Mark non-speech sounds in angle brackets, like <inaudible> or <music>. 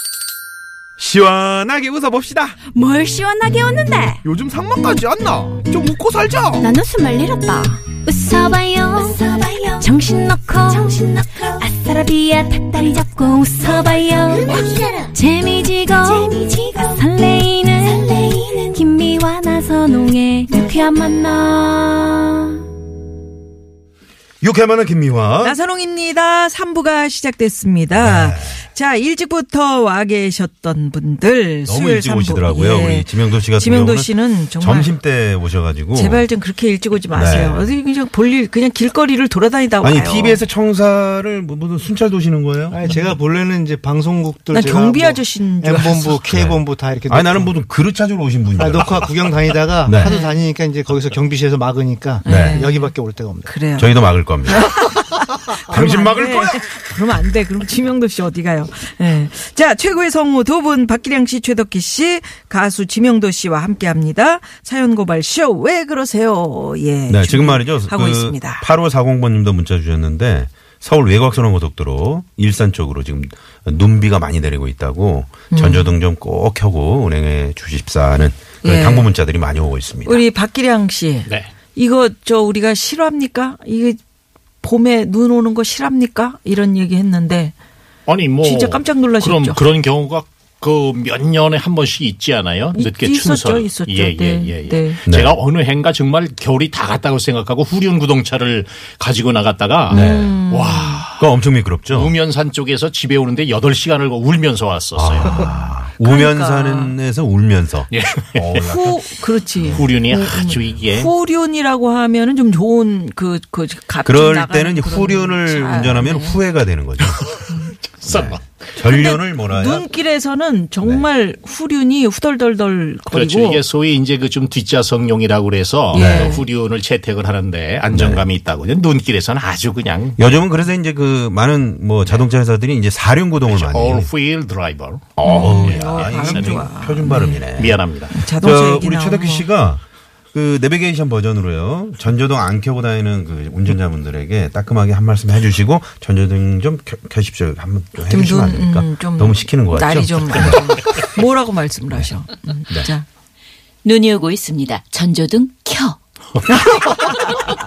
시원하게 웃어봅시다. 뭘 시원하게 웃는데 요즘 상만까지 안 나. 좀 웃고 살자. 난 웃음을 잃었다 웃어봐요, 정신 놓고 아싸라비아 닭다리 잡고 웃어봐요 재미지고, 설레이는, 김미와 나선홍의 유쾌한 만남 유쾌만한 김미화. 나선홍입니다. 3부가 시작됐습니다. 네. 자, 일찍부터 와 계셨던 분들 너무 수요일 일찍 3부. 오시더라고요. 예. 우리 지명도 씨 같은 지명도 경우는 씨는 정말 점심 때 오셔가지고. 제발 좀 그렇게 일찍 오지 마세요. 네. 어디 그냥 볼일 그냥 길거리를 돌아다니다 와요. 아니 TBS 청사를 뭐- 무슨 순찰 도시는 거예요? 아니 제가 본래는 이제 방송국들 난 제가 경비 뭐 아저씨인 줄 M본부, K본부 다 이렇게 아니 나는 무슨 그릇 찾으러 오신 분이야. 아니, 녹화 구경 다니다가 네. 하도 다니니까 이제 거기서 경비실에서 막으니까 네. 여기밖에 올 데가 없네. 그래요. 저희도 막을 <laughs> 겁니다. 당신 그러면 네, 안 막을 돼. 거야. <laughs> 그러면 안 돼. 그럼 지명도 씨 어디 가요? 예. 자, 최고의 성우 두 분, 박기량 씨, 최덕기 씨, 가수 지명도 씨와 함께 합니다. 사연 고발 쇼, 왜 그러세요? 예. 네, 지금 말이죠. 하고 있습니다. 8540번님도 문자 주셨는데 서울 외곽순환 고속도로 일산 쪽으로 지금 눈비가 많이 내리고 있다고 음. 전조등 좀 꼭 켜고 운행해 주십사는 그런 예. 당부 문자들이 많이 오고 있습니다. 우리 박기량 씨. 네. 이거 저 우리가 싫어합니까? 이게 봄에 눈 오는 거 싫합니까? 이런 얘기 했는데 아니 뭐 진짜 깜짝 놀라셨죠? 그럼 그런 경우가 그 몇 년에 한 번씩 있지 않아요? 있- 늦게 있었죠, 춘설. 있었죠. 예, 네, 예, 예, 예. 네. 제가 어느 해인가 정말 겨울이 다 갔다고 생각하고 후륜 구동차를 가지고 나갔다가 음. 와 그거 엄청 어, 미끄럽죠. 우면산 쪽에서 집에 오는데 8시간을 울면서 왔었어요. 아. 그러니까. 우면산에서 울면서. 예. 어, 약간 후 그렇지. 후륜이 아주 이게 음. 후륜이라고 하면은 좀 좋은 그그 값. 좀 그럴 나가는 때는 이제 그런 후륜을 차. 운전하면 네. 후회가 되는 <laughs> 거죠. 썩어. 전륜을 몰아야. 네. 눈길에서는 정말 후륜이 후덜덜덜 거리고 그렇죠. 이게 소위 이제 그 좀 뒷좌석용이라고 그래서 예. 그 후륜을 채택을 하는데 안정감이 있다고. 눈길에서는 아주 그냥 요즘은 그래서 이제 그 많은 뭐 네. 자동차 회사들이 이제 사륜 구동을 그렇죠. 많이. all-wheel driver. 어우, 야, 어, 이거 발음 좋아. 표준 발음이네. 미안합니다. 자동차 예, 저 얘기 우리 나오는 최덕기 거. 씨가 그 내비게이션 버전으로요. 전조등 안 켜고 다니는 그 운전자분들에게 따끔하게 한 말씀 해주시고 전조등 좀 켜, 켜십시오. 한번 좀 좀 해주시면 안 눈, 됩니까? 음, 좀 너무 시키는 거 같죠? <laughs> 날이 좀 음, 뭐라고 말씀을 하셔. 음, 네. 자. 눈이 오고 있습니다. 전조등 켜.